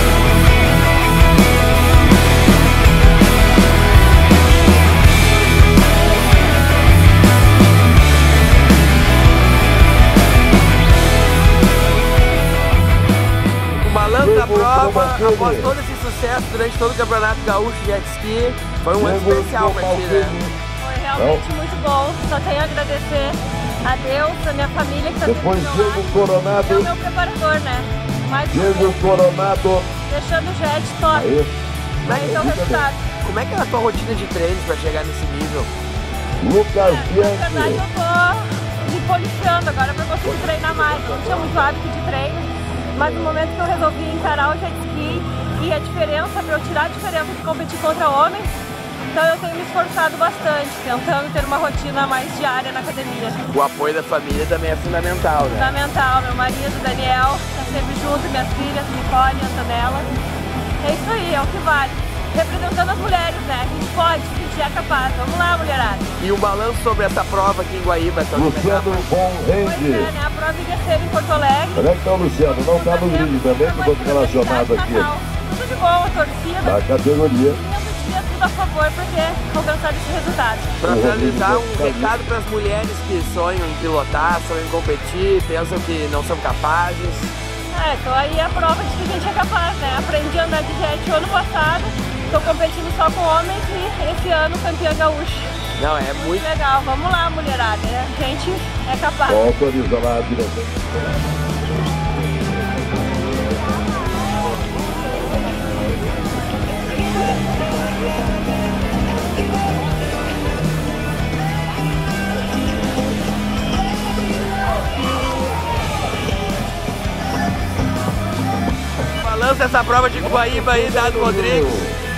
Prova, após todo esse sucesso durante todo o Campeonato Gaúcho de Jet Ski, foi um ano especial para ti, né? Foi realmente muito bom, só tenho a agradecer a Deus, a minha família que está sempre Depois Diego Coronado. É o meu preparador, né? Mais Diego Coronado. Deixando o jet top. Aí. Mas é o resultado. Como é que é a tua rotina de treinos para chegar nesse nível? Lucas é, Na verdade eu tô me policiando agora para conseguir treinar mais. Eu não tinha muito hábito de treino mas no momento que eu resolvi encarar o jet ski e a diferença, para eu tirar a diferença de competir contra homens, então eu tenho me esforçado bastante, tentando ter uma rotina mais diária na academia. O apoio da família também é fundamental, né? Fundamental, meu marido, Daniel, está sempre junto, minhas filhas, Nicole, Antonella. É isso aí, é o que vale representando as mulheres, né? A gente pode, a gente é capaz. Vamos lá, mulherada. E o balanço sobre essa prova aqui em Guaíba também. Luciano Bom Rende. É, né? A prova ia ser em Porto Alegre. Onde é que tá o Luciano? Não tá no vídeo também, que eu tô relacionado aqui. Tudo de bom, a torcida. Da categoria. Tudo a favor para ter alcançado esse resultado. Para finalizar, um recado para as mulheres que sonham em pilotar, sonham em competir, pensam que não são capazes. É, então aí é a prova de que a gente é capaz, né? Aprendi a andar de jet o ano passado, Estou competindo só com homens e esse ano campeã gaúcho. Não, é muito... muito legal. Vamos lá, mulherada. A gente é capaz. Autoriza lá, diretor. Balança essa prova de Guaíba aí, Dado Rodrigues